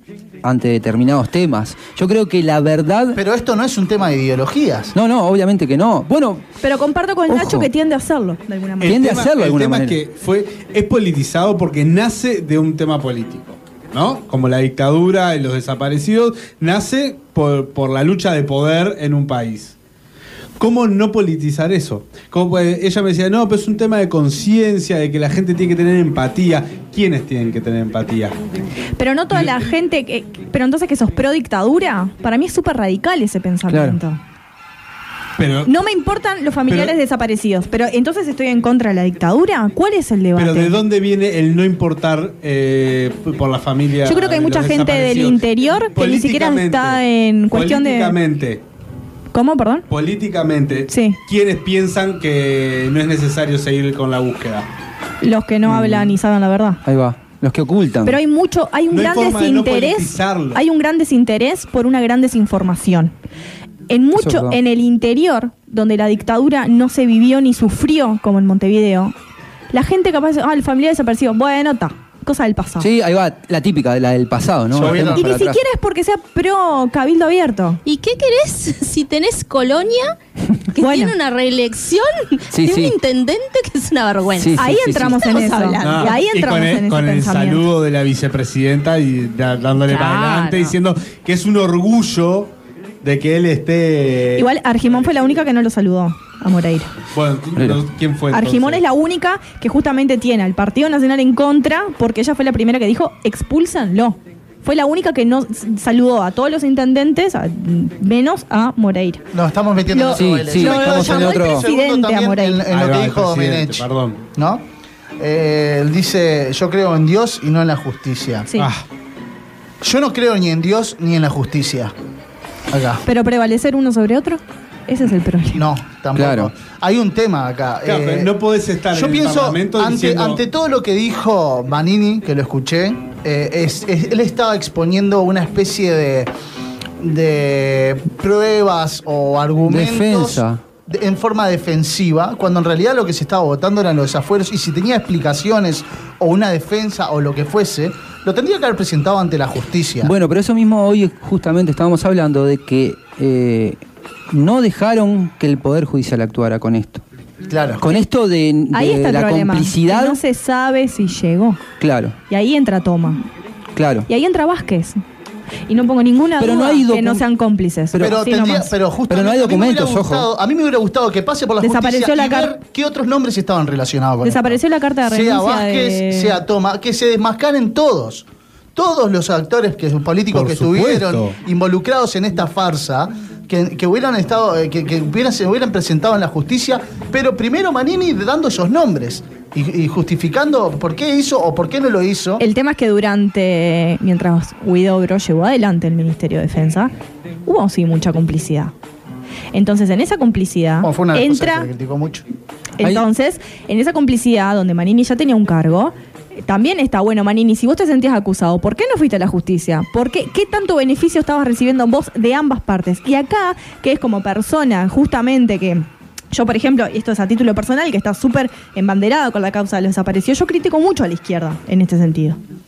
ante determinados temas. Yo creo que la verdad... Pero esto no es un tema de ideologías. No, no, obviamente que no. Bueno, Pero comparto con Ojo. Nacho que tiende a hacerlo, de alguna manera. tema- el tema es que fue, es politizado porque nace de un tema político, ¿no? Como la dictadura y los desaparecidos, nace por, por la lucha de poder en un país. ¿Cómo no politizar eso? Como, pues, ella me decía, no, pero es un tema de conciencia, de que la gente tiene que tener empatía. ¿Quiénes tienen que tener empatía? Pero no toda la gente. que- pero entonces que sos pro dictadura, para mí es súper radical ese pensamiento. Pero, No me importan los familiares Pero- desaparecidos, pero entonces estoy en contra de la dictadura. ¿Cuál es el debate? pero ¿de dónde viene el no importar eh, por la familia? Yo creo que hay de mucha los gente del desaparecidos? interior que ni siquiera está en cuestión de. Políticamente. ¿Cómo, perdón? políticamente, quienes piensan que no es necesario seguir con la búsqueda. Los que no hablan y saben la verdad. Ahí va. Los que ocultan. Pero hay mucho, hay un No hay gran forma de no desinterés. politizarlo. hay un gran desinterés por una gran desinformación. En es mucho, verdad. en el interior, donde la dictadura no se vivió ni sufrió, como en Montevideo, la gente capaz dice, ah, el familiar desaparecido, bueno, está, cosa del pasado. Sí, ahí va la típica, la del pasado, ¿no? y ni Para atrás. siquiera es porque sea pro cabildo abierto. ¿Y qué querés si tenés colonia que tiene una reelección Sí, de sí. un intendente que es una vergüenza? Sí, sí, ahí sí, sí. entramos en eso. Estamos hablando. Y ahí entramos Ah, con el, en ese con el pensamiento. saludo de la vicepresidenta y da- dándole para Claro. adelante, diciendo que es un orgullo de que él Eh, esté. Igual Argimón fue la única que no lo saludó a Moreira. Bueno, no- ¿quién fue? entonces? Argimón es la única que justamente tiene al Partido Nacional en contra porque ella fue la primera que dijo expúlsanlo. Fue la única que no s- saludó a todos los intendentes, a- menos a Moreira. Nos estamos metiendo Lo- en otro baile. sí, Yo- estamos en llamó otro- el presidente a Moreira. En, en Ahí lo va, que el dijo presidente, Menech. perdón. ¿No? Eh, él dice, yo creo en Dios y no en la justicia. Sí. Ah. Yo no creo ni en Dios ni en la justicia. Acá. Pero prevalecer uno sobre otro, ese es el problema. No, tampoco. Claro. Hay un tema acá. Claro, eh, pero no podés estar en Yo el pienso, Parlamento ante, diciendo- ante todo lo que dijo Manini, que lo escuché, eh, es- es- él estaba exponiendo una especie de, de pruebas o argumentos. Defensa. de- en forma defensiva, cuando en realidad lo que se estaba votando eran los afueros, y si tenía explicaciones o una defensa o lo que fuese, lo tendría que haber presentado ante la justicia. Bueno, pero eso mismo hoy justamente estábamos hablando de que eh, no dejaron que el Poder Judicial actuara con esto. Claro. Con esto de, Ahí de está el Eh, la problema. complicidad. que No se sabe si llegó. Claro, Y ahí entra Toma. claro. Y ahí entra Vázquez. Y no pongo ninguna Pero no duda hay docu- que no sean cómplices. Pero, Así tendría- nomás. pero justo Pero no hay a mí me hubiera documentos, ojo. gustado- A mí me hubiera gustado que pase por la Desapareció justicia la y car- ver qué otros nombres estaban relacionados con Desapareció la carta de esto. Sea renuncia Vázquez, de- sea Toma, que se desmascaren todos. Todos los actores que, políticos Por que supuesto. estuvieron involucrados en esta farsa, que, que hubieran estado, eh, que, que hubieran, se hubieran presentado en la justicia, pero primero Manini dando esos nombres y, y justificando por qué hizo o por qué no lo hizo. El tema es que durante, mientras Huidobro llevó adelante el Ministerio de Defensa, hubo sí mucha complicidad. Entonces, en esa complicidad Bueno, fue una de las cosas que entra, se criticó mucho. entonces, en esa complicidad donde Manini ya tenía un cargo, eh, también está, bueno, Manini, si vos te sentías acusado, ¿por qué no fuiste a la justicia? ¿Por qué, ¿Qué tanto beneficio estabas recibiendo vos de ambas partes? Y acá, que es como persona, justamente que... Yo, por ejemplo, y esto es a título personal, que está súper embanderado con la causa de los desaparecidos, yo critico mucho a la izquierda en este sentido